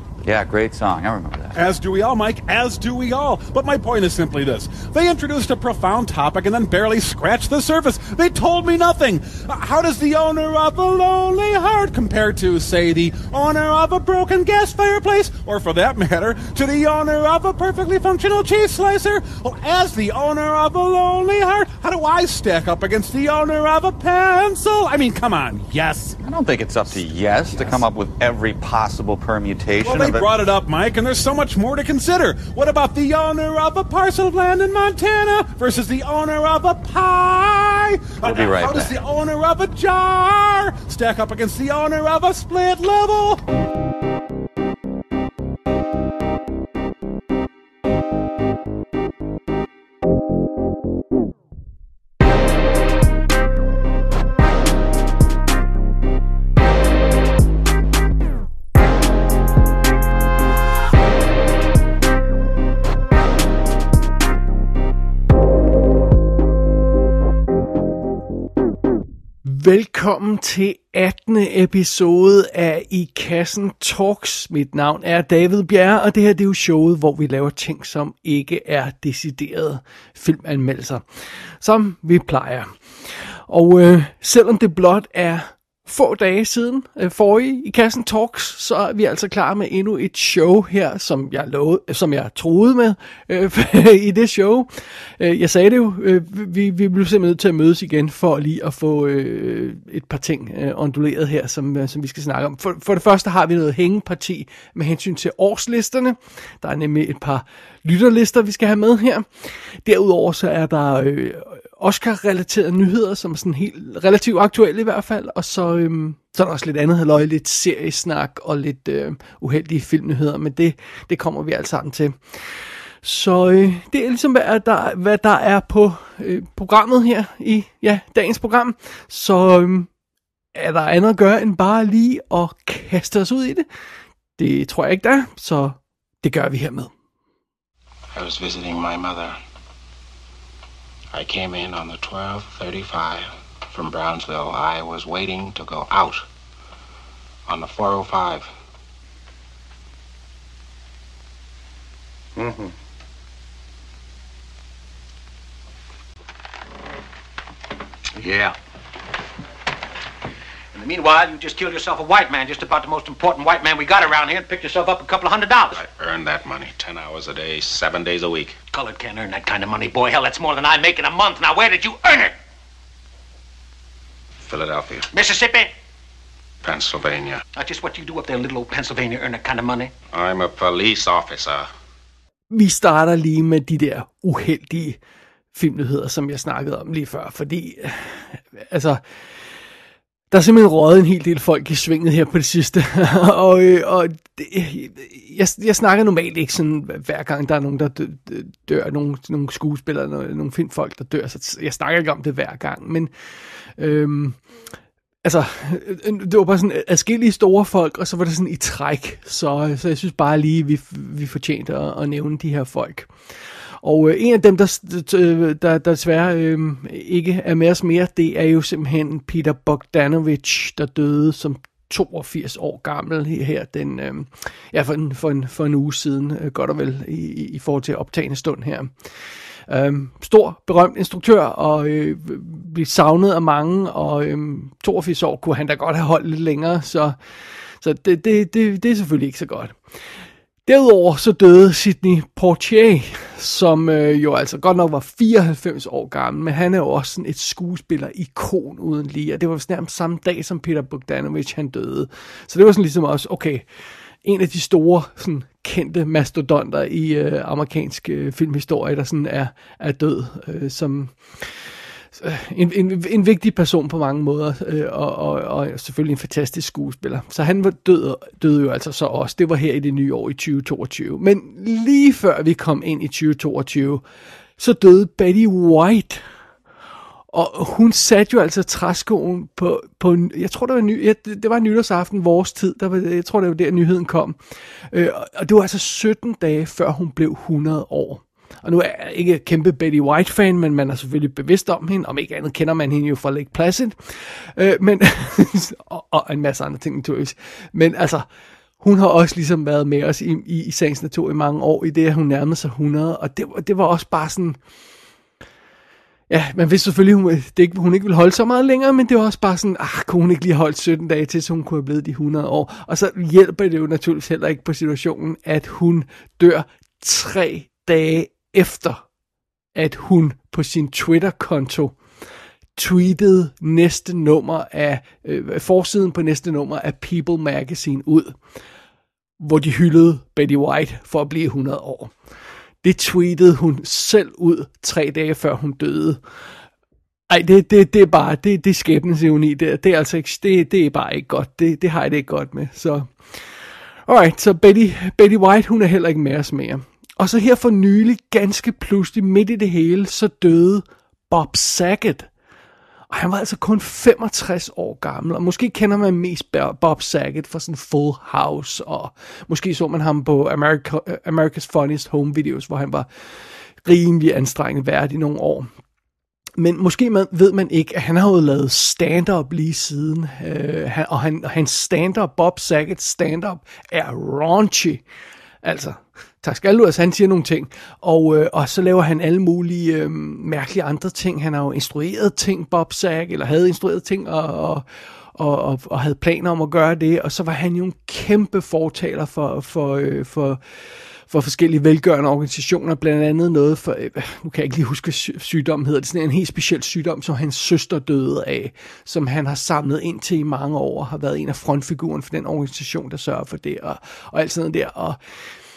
Yeah, great song. I remember. As do we all, Mike, as do we all. But my point is simply this. They introduced a profound topic and then barely scratched the surface. They told me nothing. Uh, How does the owner of a lonely heart compare to, say, the owner of a broken gas fireplace? Or for that matter, to the owner of a perfectly functional cheese slicer? Well, as the owner of a lonely heart, how do I stack up against the owner of a pencil? I mean, come on, yes. I don't think it's up to yes, to come up with every possible permutation Well, they of it. brought it up, Mike, and there's so much more to consider. What about the owner of a parcel of land in Montana versus the owner of a pie? We'll be right How does the owner of a jar stack up against the owner of a split level? Velkommen til 18. episode af I Kassen Talks. Mit navn er David Bjerre, og det her det er jo showet, hvor vi laver ting, som ikke er deciderede filmanmeldelser, som vi plejer. Og øh, selvom det blot er få dage siden øh, forrige i Kassen Talks, så er vi altså klar med endnu et show her, som jeg lovede, øh, som jeg troede med øh, i det show. Øh, jeg sagde det jo, øh, vi, vi blev simpelthen nødt til at mødes igen for lige at få øh, et par ting øh, onduleret her, som, øh, som vi skal snakke om. For, for det første har vi noget hængeparti med hensyn til årslisterne. Der er nemlig et par lytterlister, vi skal have med her. Derudover så er der øh, Oscar-relaterede nyheder, som er sådan helt relativt aktuelle i hvert fald, og så, øhm, så er der også lidt andet halvøje, lidt seriesnak og lidt øh, uheldige filmnyheder, men det, det kommer vi alt sammen til. Så øh, det er ligesom, hvad der, hvad der er på øh, programmet her i ja, dagens program. Så øh, er der andet at gøre end bare lige at kaste os ud i det? Det tror jeg ikke, der er, så det gør vi hermed. I was visiting my mother. I came in on the 1235 from Brownsville. I was waiting to go out on the 405. Mm-hmm. Yeah. In the meanwhile, you just killed yourself a white man, just about the most important white man we got around here, and picked yourself up a couple of hundred dollars. I earned that money 10 hours a day, seven days a week. Colored can't earn that kind of money, boy. Hell, that's more than I make in a month. Now, where did you earn it? Philadelphia, Mississippi? Pennsylvania. Not just what you do up there in little old Pennsylvania, earn that kind of money. I'm a police officer. vi starter lige med de der uheldige filmnyheder, som jeg snakkede om lige før, fordi, øh, altså, der er simpelthen røget en hel del folk i svinget her på det sidste, og, øh, og det, jeg, jeg snakker normalt ikke sådan, hver gang der er nogen, der dør, dør nogle, nogle skuespillere, nogle, nogle filmfolk, der dør, så jeg snakker ikke om det hver gang, men øhm, altså, øh, det var bare sådan adskillige store folk, og så var det sådan i træk. Så, så jeg synes bare lige, vi, vi fortjente at, at nævne de her folk. Og øh, en af dem, der, øh, der, der desværre øh, ikke er med os mere, det er jo simpelthen Peter Bogdanovich, der døde som 82 år gammel her den, øh, ja, for, en, for, en, for en uge siden, øh, godt og vel, i, i, forhold til optagende stund her. Øh, stor, berømt instruktør, og øh, blev savnet af mange, og øh, 82 år kunne han da godt have holdt lidt længere, så, så det, det, det, det er selvfølgelig ikke så godt. Derudover så døde Sidney Poitier, som øh, jo altså godt nok var 94 år gammel, men han er jo også sådan et skuespiller-ikon uden lige, og det var vist nærmest samme dag, som Peter Bogdanovich han døde. Så det var sådan ligesom også, okay, en af de store sådan, kendte mastodonter i øh, amerikansk øh, filmhistorie, der sådan er, er død, øh, som øh, Øh, en, en, en vigtig person på mange måder, øh, og, og, og selvfølgelig en fantastisk skuespiller. Så han var død, døde jo altså så også. Det var her i det nye år i 2022. Men lige før vi kom ind i 2022, så døde Betty White. Og hun satte jo altså træskoen på, på jeg tror det var, ny, ja, det, det var nytårsaften vores tid, der var, jeg tror det var der nyheden kom. Øh, og det var altså 17 dage før hun blev 100 år. Og nu er jeg ikke kæmpe Betty White-fan, men man er selvfølgelig bevidst om hende. Om ikke andet kender man hende jo fra Lake Placid. Øh, men, og, og en masse andre ting naturligvis. Men altså, hun har også ligesom været med os i, i, i sagens natur i mange år, i det, at hun nærmede sig 100. Og det, det var også bare sådan... Ja, man vidste selvfølgelig, hun, det ikke, hun ikke ville holde så meget længere, men det var også bare sådan, ah, kunne hun ikke lige holde 17 dage til, så hun kunne have blevet de 100 år. Og så hjælper det jo naturligvis heller ikke på situationen, at hun dør tre dage efter, at hun på sin Twitter-konto tweetede næste nummer af, øh, forsiden på næste nummer af People Magazine ud, hvor de hyldede Betty White for at blive 100 år. Det tweetede hun selv ud tre dage før hun døde. Ej, det, det, det er bare, det, det er skæbnesevni der. Det, det er altså ikke, det, det er bare ikke godt. Det, det har jeg det ikke godt med. Så, alright, så Betty, Betty White, hun er heller ikke med os mere. Og så her for nylig, ganske pludselig, midt i det hele, så døde Bob Saget. Og han var altså kun 65 år gammel, og måske kender man mest Bob Saget fra sådan Full House, og måske så man ham på America, America's Funniest Home Videos, hvor han var rimelig anstrengende værd i nogle år. Men måske man, ved man ikke, at han har jo lavet stand-up lige siden, øh, han, og, han, og hans stand-up, Bob Saget stand-up, er raunchy. Altså, tak skal du, altså han siger nogle ting, og, øh, og så laver han alle mulige øh, mærkelige andre ting. Han har jo instrueret ting, Bob Sack, eller havde instrueret ting, og, og, og, og, og havde planer om at gøre det, og så var han jo en kæmpe fortaler for, for, øh, for, for forskellige velgørende organisationer, blandt andet noget for, øh, nu kan jeg ikke lige huske, hvad sygdommen hedder, det. Er sådan en helt speciel sygdom, som hans søster døde af, som han har samlet ind til i mange år, og har været en af frontfiguren for den organisation, der sørger for det, og, og alt sådan noget der, og